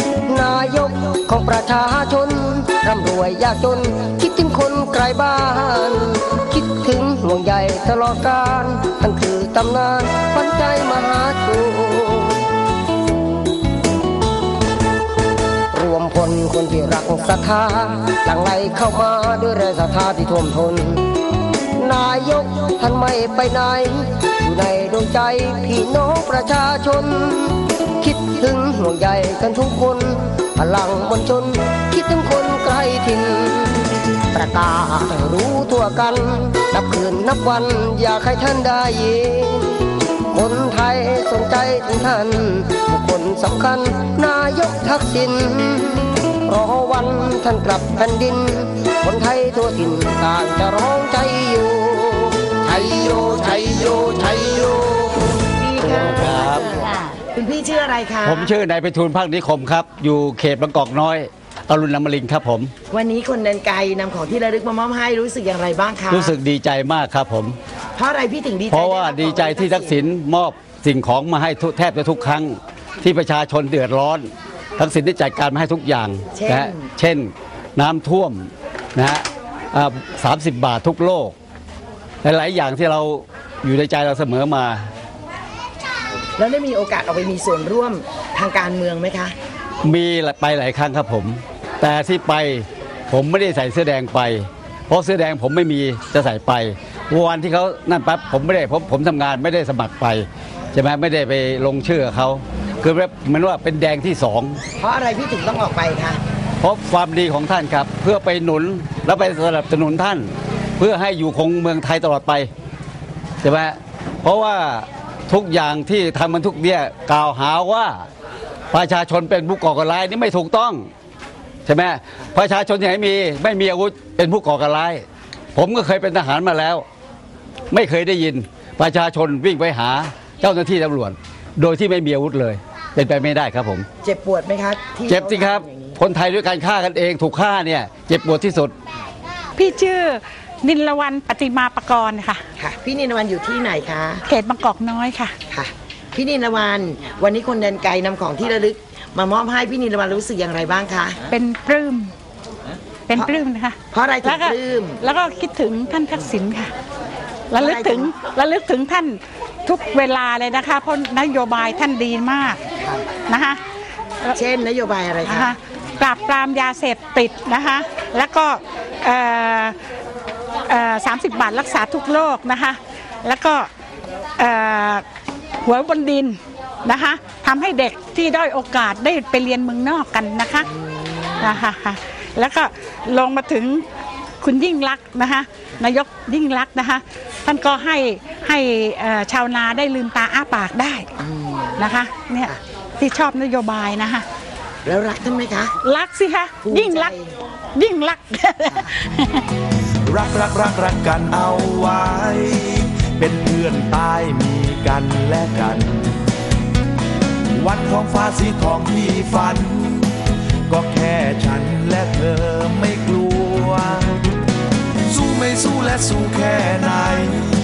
นายกของประชาชนร่ำรวยยากจน คิดถึงคนไกลบ้าน คิดถึงห่วงใยตลอดกาลท่านคือตำนานขวัญใจมหาชนรวมพลคนที่รักศรัทธาหลังไหลเข้ามาด้วยแรงศรัทธาที่ท่วมทนน นายกท่านไม่ไปไหน อยู่ในดวงใจพี่น้องประชาชน คิดถึงห่วงใยกันทุกคนพลังมวลชนคิดถึงคนไกลถิ่นประกาศรู้ทั่วกัน นับคืนนับวันอยากให้ท่านได้ยินคนไทยสนใจถึงท่านบุคคลสำคัญนายกทักษิณ รอวันท่านกลับแผ่นดิน คนไทยทั่วถิ่นต่างจะร้องใจอยู่ชัยโยชัยโยชัยโยพี่ค่ะครับคุณพี่ชื่ออะไรคะ ผมชื่อนายไปทูลภาคนิคมครับ อยู่เขตบางกอกน้อยอรุณอมรินทร์ครับผม วันนี้คนเดินไกลนำของที่ระลึกมามอบให้รู้สึกอย่างไรบ้างคะรู้สึกดีใจมากครับผม เพราะอะไรพี่ถึงดีใจเพราะว่าไบของดีใจที่ทักษิณมอบสิ่งของมาให้ทุกแทบจะทุกครั้งที่ประชาชนเดือดร้อน ทักษิณได้จัดการมาให้ทุกอย่างเช่นนะฮะเช่นน้ำท่วมนะฮะสามสิบบาททุกโลก หลายๆอย่างที่เราอยู่ในใจเราเสมอมาแล้วได้มีโอกาสออกไปมีส่วนร่วมทางการเมืองไหมคะ มีไปหลายครั้งครับผม แต่ที่ไปผมไม่ได้ใส่เสื้อแดงไป เพราะเสื้อแดงผมไม่มีจะใส่ไปวันที่เขานั่นปั๊บผมไม่ได้ผมผมทำงานไม่ได้สมัครไปใช่ไหมไม่ได้ไปลงชื่อกับเขา คือแบบเหมือนว่าเป็นแดงที่สองเพราะอะไรพี่ถึงต้องออกไปคะเพราะความดีของท่านครับ เพื่อไปหนุนแล้วไปสนับสนุนท่าน เพื่อให้อยู่คงเมืองไทยตลอดไปใช่ไหมเพราะว่าทุกอย่างที่ทำมันทุกเนี่ยกล่าวหาว่าประชาชนเป็นผู้ก่อการร้ายนี่ไม่ถูกต้องใช่ไหมประชาชนที่ไหนมีไม่มีอาวุธเป็นผู้ก่อการร้าย ผมก็เคยเป็นทหารมาแล้ว ไม่เคยได้ยินประชาชนวิ่งไปหาเจ้าหน้าที่ตำรวจโดยที่ไม่มีอาวุธเลย เป็นไปไม่ได้ครับผม เจ็บปวดไหมคะที่เจ็บสิครับขาทำอย่างนี้คนไทยด้วยการฆ่ากันเองถูกฆ่าเนี่ย เจ็บปวดที่สุด พี่ชื่อนินละวันปฏิมาปกรณ์ค่ะ ค่ะ พี่นินวันอยู่ที่ไหนคะเขตบางกอกน้อยค่ะ ค่ะ พี่นินวันวันนี้คนเดินไกลนำของที่ระลึก มามอบให้พี่นินวันรู้สึกอย่างไรบ้างคะ เป็นปลื้ม เป็นปลื้มนะคะเพราะอะไรถึงแล้วก็ปลื้ม แล้วก็คิดถึงท่านทักษิณค่ะระลึกถึงระลึกถึงท่านทุกเวลาเลยนะคะ เพราะนโยบายท่านดีมาก นะคะ เช่นนโยบายอะไรนะคะคะปราบปรามยาเสพติดนะคะ แล้วก็เอ่อเอ่อ30 บาทรักษาทุกโรคนะคะ แล้วก็เอ่อหัวบนดินนะคะทำให้เด็กที่ด้อยโอกาสได้ไปเรียนเมืองนอกกันนะคะนะคะค่ะแล้วก็ลงมาถึงคุณยิ่งรักษณ์นะคะนายกยิ่งรักษณ์นะคะ ท่านก็ให้ให้เอ่อชาวนาได้ลืมตาอ้าปากได้นะคะเนี่ย ที่ชอบนโยบายนะคะแล้วรักท่านไหมคะ รักสิคะภูมิใจยิ่งรัก ยิ่งรัก รักรักรักรักกันเอาไว้ เป็นเพื่อนตายมีกันและกัน วันของฟ้าสีทองที่ฝัน ก็แค่ฉันและเธอไม่กลัว สู้ไม่สู้และสู้แค่ไหน